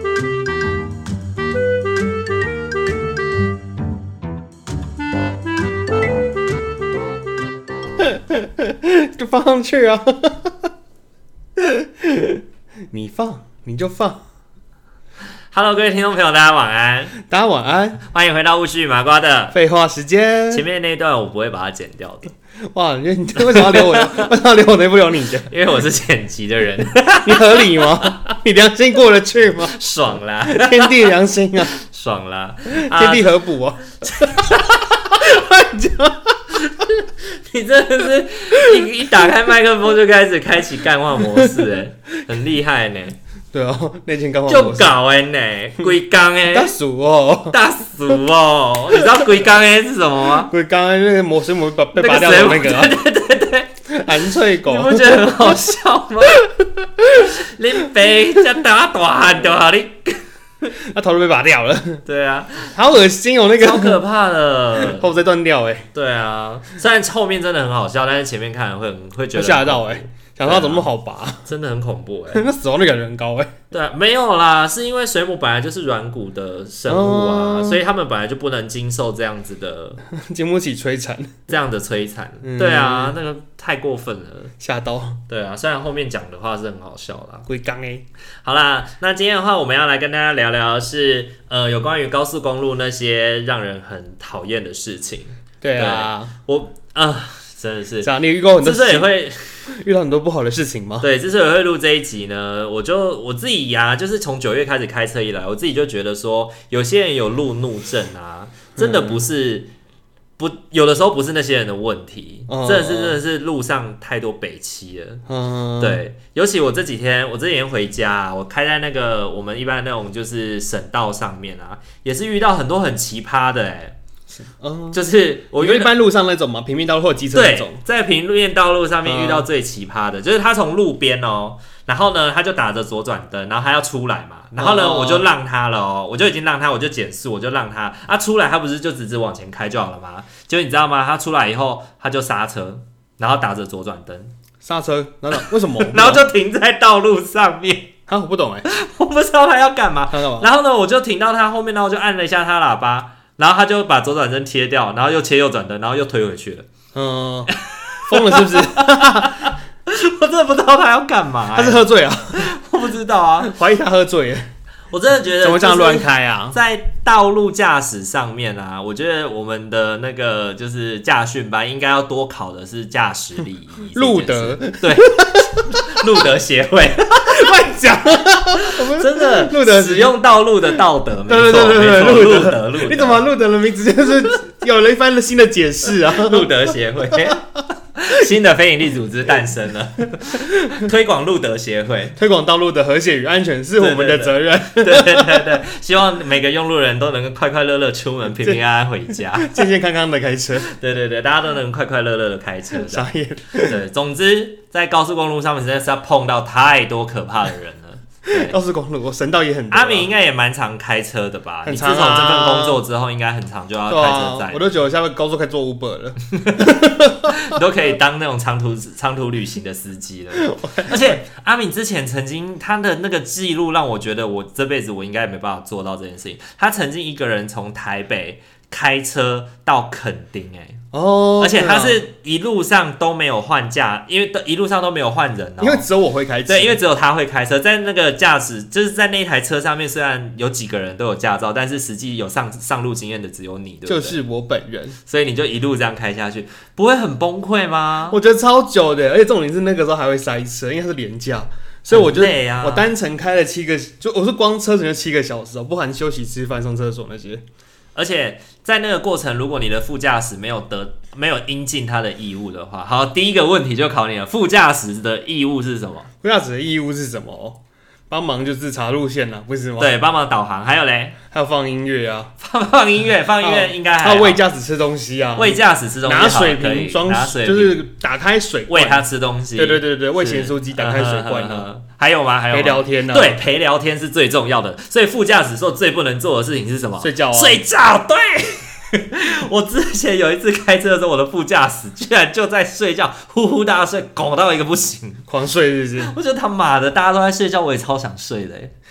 就放上去啊！ 你放你就放， Hello，各位听众朋友，大家晚安，大家晚安。欢迎回到巫师与麻瓜的。废话时间，前面那一段我不会把它剪掉的，哇，你 你为什么要留我的？为什么要留我的不留你的？因为我是剪辑的人，你合理吗？你良心过得去吗？爽啦， 天地良心啊，爽啦！啊天地合补啊！你真的是一一打开麦克风就开始开启干话模式、哎，很厉害呢、对哦，那天刚好就搞哎、呢，龟缸哎，大鼠哦，大俗哦，你知道龟缸哎是什么吗？不是刚刚那个魔神魔被被拔掉的那个、啊，对对对，蓝翠狗你，不觉得很好笑 吗？你北加打大汉的话，你他头都被拔掉了，对啊，好恶心哦，那 超个可怕的。后背断掉哎、对啊，虽然后面真的很好笑，但是前面看了会很会觉我得吓到哎、想到怎么那么好拔，真的很恐怖哎、那死亡率感觉很高哎、对啊，没有啦，是因为水母本来就是软骨的生物啊，哦所以他们本来就不能经受这样子的经不起摧残，这样的摧残。嗯对啊，那个太过分了。吓到对啊，虽然后面讲的话是很好笑啦。龟缸哎，好啦，那今天的话，我们要来跟大家聊聊是呃有关于高速公路那些让人很讨厌的事情。对啊，我啊、真的是这样你遇过很多之所以会遇到很多不好的事情吗？对之所以会录这一集呢，我就我自己呀、就是从九月开始开车以来，我自己就觉得说，有些人有路怒症嗯啊，真的不是。不，有的时候不是那些人的问题，哦真的是真的是路上太多北七了。嗯，，对，尤其我这几天，我这几天回家啊、我开在那个我们一般那种就是省道上面啊，也是遇到很多很奇葩的哎、嗯，就是我我觉遇得一到般路上那种嘛，平面道路或者机车那对种，嗯在平面道路上面遇到最奇葩的，就是他从路边哦，然后呢他就打着左转灯，然后他要出来嘛，然后呢哦我就让他了哦，我就已经让他，我就减速，我就让他啊出来，他不是就直直往前开就好了吗？结果你知道吗？他出来以后他就刹车，然后打着左转灯，？刹车，然后为什么 然后就停在道路上面。啊，我不懂哎， 我不知道他要干嘛。他 干嘛？然后呢，我就停到他后面，然后我就按了一下他喇叭，然后他就把左转灯贴掉，然后又切右转灯，然后又推回去了。 嗯，疯了是哎不是？我真的不知道他要干嘛、他是欸喝 醉啊，我不知道啊，怀疑他喝醉哎，我真的觉得怎么这样就是乱开啊？。在道路驾驶上面啊，我觉得我们的那个就是驾训班应该要多考的是驾驶礼仪 路这德件事对， 路德协会 乱讲，真的路德协使用道路的道德，没错对对对对没对错路路德德路德，你怎么路德的名字就是有了一番的新的解 释啊？路德协会，新的非营利组织诞生了， 推广路德协会。推广道路的和谐与安全是我们的责任， 对对对对，希望每个用路人都能够快快乐乐出门，平平安安回家。健健康康的开车， 对对对，大家都能快快乐乐的开车。傻眼。对，总之在高速公路上面实在是要碰到太多可怕的人了。对高速公路，我神道也很多啊。阿明应该也蛮常开车的吧？很你自常啊从这份工作之后，应该很常就要对开车啊载，我都觉得我下面高速可以做 Uber 了， 你都可以当那种长途长途旅行的司机 了。而且阿敏之前曾经他的那个记录让我觉得我这辈子我应该也没办法做到这件事情。他曾经一个人从台北开车到垦丁、欸，哦而且他对啊是一路上都没有换驾，因为都一路上都没有换人哦、啊因为只有我会开车，对，因为只有他会开车，在那个驾驶，就是在那一台车上面，虽然有几个人都有驾照，但是实际有上上路经验的只有你，对不对？就是我本人，所以你就一路这样开下去，不会很崩溃吗？我觉得超久的，而且重点是那个时候还会塞车，因为它是廉价，所以我就很累啊我单程开了七个，就我是光车程就七个小时哦，不含休息、吃饭、上厕所那些。而且在那个过程，如果你的副驾驶没有得没有应尽他的义务的话，好，第一个问题就考你了，副驾驶的义务是什么？副驾驶的义务是什么？帮忙就是查路线啊啦，不是吗？，对，帮忙导航，还有嘞， 还有放音乐啊，放放音乐，放音乐应该还还好有喂驾驶吃东西啊，喂驾驶吃东西好，拿水可以瓶装拿水瓶就是打开水喂罐，他吃东西，对对对对，喂是咸酥鸡打开水呵罐呵啊，呵 还有吗？还有吗陪聊天啊，对，陪聊天是最重要的，所以副驾驶座最不能做的事情是什么？睡觉啊睡觉。对， 我之前有一次开车的时候，我的副驾驶居然就在睡觉，呼呼大睡，拱到一个不行。狂睡是不是？ 我觉得他妈的，大家都在睡觉，我也超想睡的、欸。